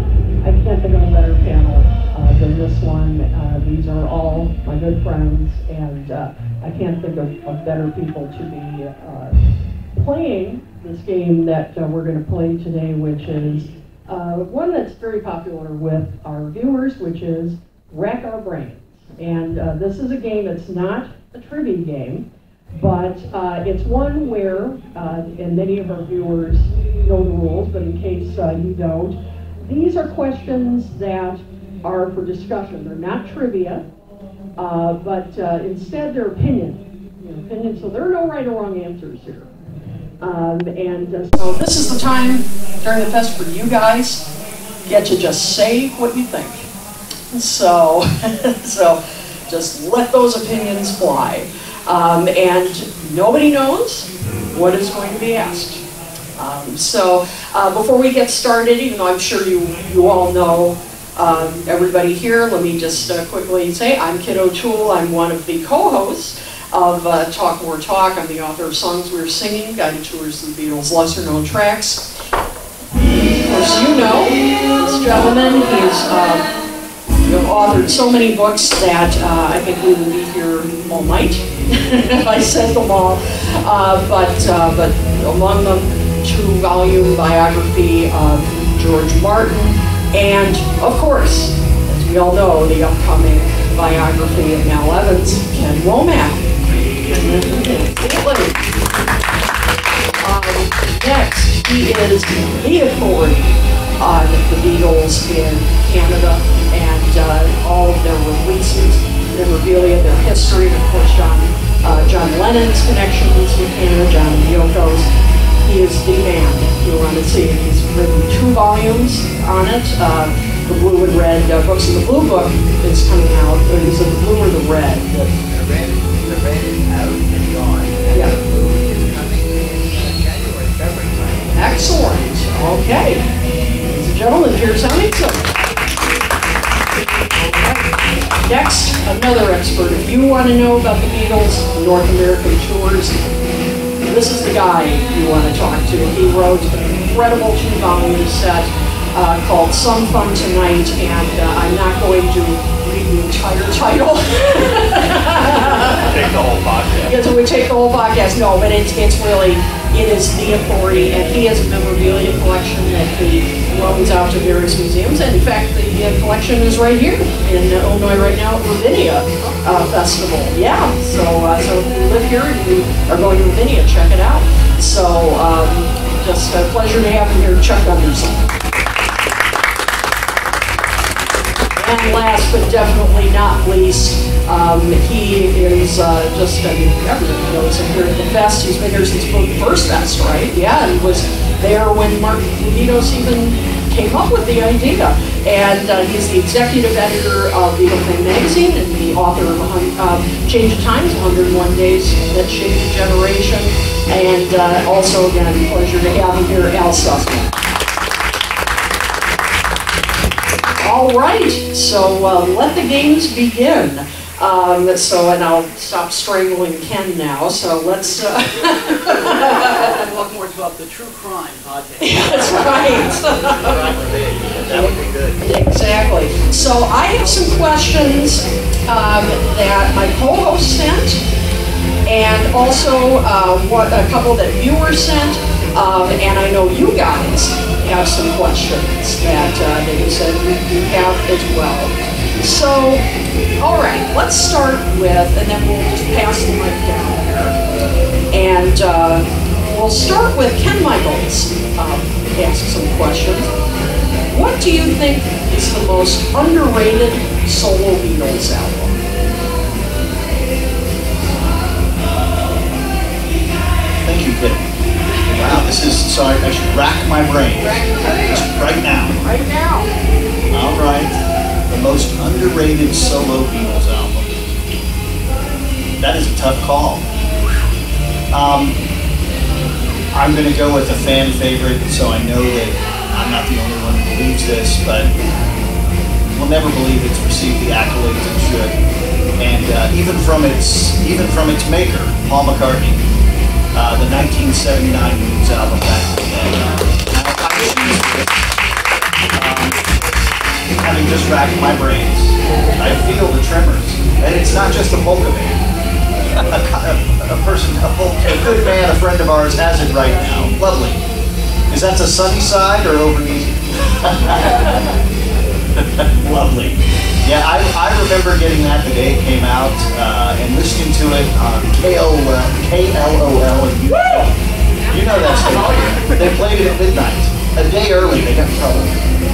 people to be uh, playing this game that uh, we're going to play today, which is uh, one that's very popular with our viewers, which is Wrack Our Brains. And uh, this is a game that's not a trivia game, but uh, it's one where, uh, and many of our viewers know the rules, but in case you don't, these are questions that are for discussion. They're not trivia, but instead they're opinion. Opinion. So there are no right or wrong answers here. Um, and uh, so this is the time during the fest for you guys get to just say what you think. So, so just let those opinions fly. Um, and nobody knows what is going to be asked. Um, so uh, before we get started, even though I'm sure you, you all know um, everybody here, let me just uh, quickly say I'm Kit O'Toole. I'm one of the co-hosts of uh, Talk More Talk. I'm the author of Songs We're Singing, Guided Tours of the Beatles' Lesser Known Tracks. Of course, you know this gentleman. He's uh, you have authored so many books that uh, I think we will be here all night if I said them all. Uh, but, uh, but among them, two-volume biography of George Martin, and of course, as we all know, the upcoming biography of Mal Evans, Ken Womack. Um, next, he is the authority on the Beatles in Canada and uh, all of their releases, their memorabilia, their history, and of course John, uh, John Lennon's connections with Canada, John Yoko's. He is the man you want to see. He's written two volumes on it, uh, the blue and red uh, books. And the blue book is coming out. Is it the blue or the red? The red, Excellent. Okay. Ladies and gentlemen, here's Hemmingsen. Next, another expert. If you want to know about the Beatles, North American tours, this is the guy you want to talk to. He wrote an incredible two-volume set uh, called Some Fun Tonight, and uh, I'm not going to the entire title. Take the whole podcast. Because it would take the whole podcast. No, but it's it's really it is the authority, and he has a memorabilia collection that he loans out to various museums. And in fact, the uh, collection is right here in uh, Illinois right now at Ravinia uh, Festival. Yeah, so uh, so if you live here and you are going to Ravinia, check it out. So um, just a pleasure to have him here, Chuck Gunderson. And last but definitely not least, um, he is uh, just, I mean, everybody knows him here at the fest. He's been here since the first fest, right? Yeah, and was there when Mark Lapidus even came up with the idea. And uh, he's the executive editor of the Fame magazine and the author of uh, Change of Times, 101 Days That Shaped a Generation. And uh, also, again, pleasure to have him here, Al Sussman. All right, so uh, let the games begin. Um, so, and I'll stop strangling Ken now. So let's. Uh, welcome more to the True Crime Podcast. that's right. That would be good. exactly. So I have some questions um, that my co-host sent, and also uh, what a couple that viewers sent, um, and I know you guys have some questions that uh, you said you have as well. So, all right, let's start with, and then we'll just pass the mic down here, and uh, we'll start with Ken Michaels. Um, ask some questions. What do you think is the most underrated solo Beatles album? Wow, this is, so I, I should rack my brain. Just right now. Right now. All right. The most underrated solo Beatles album. That is a tough call. Um, I'm going to go with a fan favorite, so I know that I'm not the only one who believes this, but we'll never believe it's received the accolades it should. And uh, even from its even from its maker, Paul McCartney, uh, the 1979 just my brains, I feel the tremors, and it's not just a polka band. A, a, a person, a, a good man, a friend of ours has it right now. Lovely. Is that the sunny side or over easy? Lovely. Yeah, I, I remember getting that the day it came out uh, and listening to it on KL, KLOL and you, you know that station. They played it at midnight, a day early. They got in trouble.